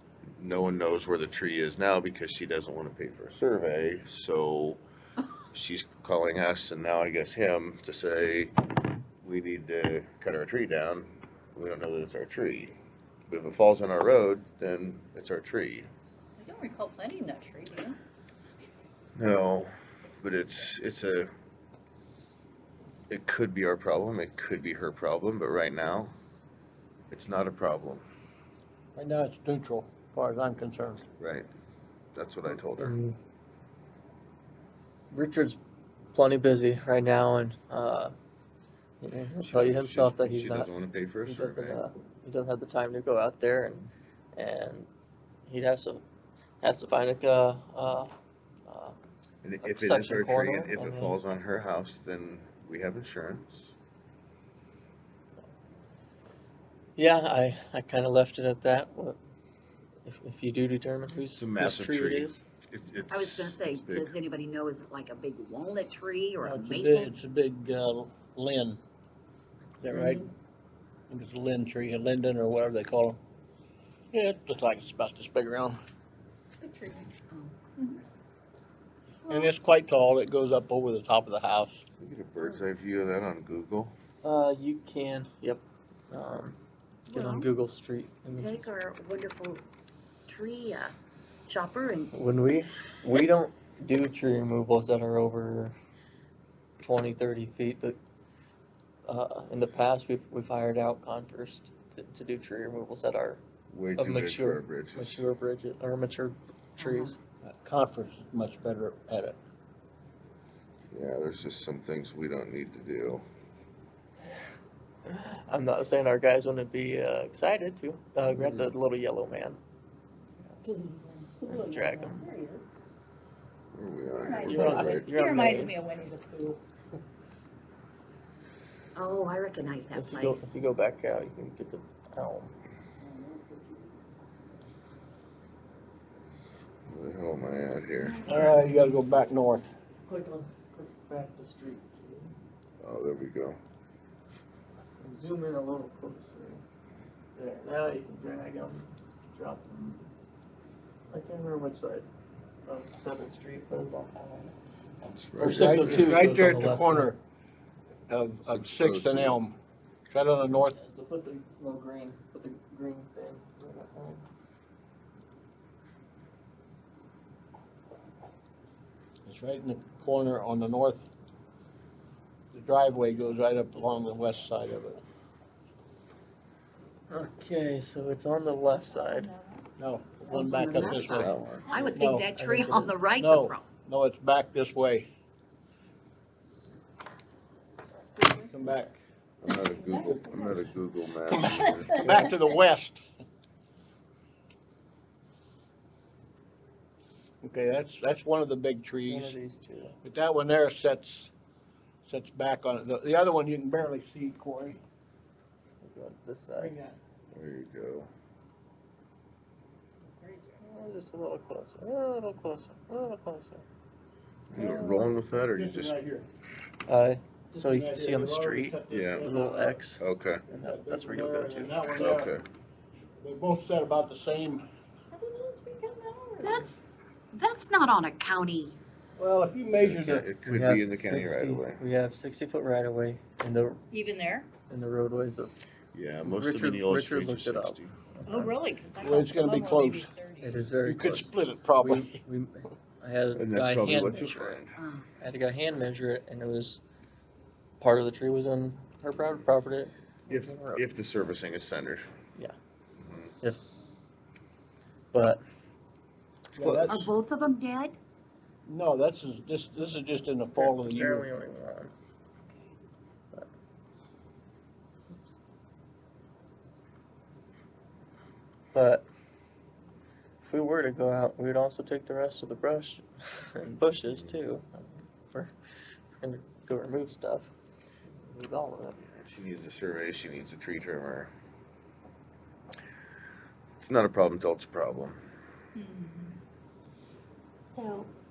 No one knows where the tree is now because she doesn't wanna pay for a survey, so she's calling us and now I guess him to say, we need to cut our tree down, we don't know that it's our tree. But if it falls on our road, then it's our tree. I don't recall planting that tree, do you? No, but it's, it's a, it could be our problem, it could be her problem, but right now, it's not a problem, Right now, it's neutral, as far as I'm concerned. right? That's what I told her. um, Richard's plenty busy right now and, uh, you know, he'll She tell you doesn't- she doesn't- himself that he's She not, doesn't wanna pay for a he doesn't, survey. uh, he doesn't have the time to go out there and, and he'd have to, has to find like a, uh, uh, And a if it is section our tree, and corridor, if I it mean- falls on her house, then we have insurance. yeah, I, I kinda left it at that, what, if, if you do determine whose, It's a whose massive tree it tree. is. It's, it's. I was gonna say, it's big. does anybody know, is it like a big walnut tree or a It's a big, maple? it's a big, uh, lin. Is that right? I Mm-hmm. think It's a lin tree, a linden or whatever they call them. Yeah, it looks like it's about this big around. Good tree. And it's quite tall. It goes up over the top of the house. We Get a bird's eye view of that on Google. Uh, you can, yep, um, get on Well, Google Street. and- Take our wonderful tree uh, chopper and When we, we don't do tree removals that are over 20, 30 feet, but, uh, in the past, we've, we've hired out Converse to, to do tree removals that are Way Of too big for mature- our bridges. mature bridges, or mature trees. Uh, Conference is much better at it. Yeah, there's just some things we don't need to do. I'm not saying our guys wouldn't be, uh, excited to, uh, grab the little yellow man, and drag him. Where we are, Right. we You're on- right. You're It reminds amazing. me of Winnie the Pooh. Oh, I recognize that If you go, place. if you go back out, you can get the um, elm. Where the hell am I at here? All right, you gotta go back north. Click on, click back the street, Oh, there we go. and zoom in a little closer. There, now you can drag them, drop them. I can't remember which side of Seventh Street, but it's on. It's Or right six oh there. two. Right there goes on the at the left corner of, of Six oh Sixth and two. Elm. It's Right on the north. So put the little green, put the green thing. right up there. It's right in the corner on the north. The driveway goes right up along the west side of it. Okay, so it's on the left side. No, one back up this way. That one. I would No, think I that tree think it on the is. right's No. a problem. No, it's back this way. Come back, I'm not a Google, I'm not a Google map. user. back to the west. Okay, that's, that's one of the big It's One of trees, these two. but that one there sets, sets back on it. The, the other one you can barely see, Corey. We'll go to This side. There you go. Oh, Just a little closer, a little closer, a little closer. You rolling with that or you just, Uh, so you can see on the street, yeah, a little X, okay, and that, that's where you'll go to. okay. They both set about the same. That's, that's not on a county. Well, if you So measure It the, it We could have be in the county 60 right away. We have sixty foot right of way in the, Even there? in the roadways of, Yeah, most of Richard- the old Richard streets are looked it up. 60. Oh, really? 'Cause I Well, it's thought gonna be some were maybe close. 30. it is you very could close. split it probably. We, we, I had a And guy that's probably hand what you'll measure it. find. I had to go hand measure it, and it was part of the tree was on her private property. If, if the servicing is centered. But It's Yeah, close. Are that's- both of them dead? No, that's, just- this, this is just in the fall of the year. Apparently only one. But if we were to go out, we would also take the rest of the brush and bushes too. We're, we're gonna go remove stuff. Remove all of it. She needs a survey, she needs a tree trimmer. It's not a problem till it's a problem. Mm-hmm. So,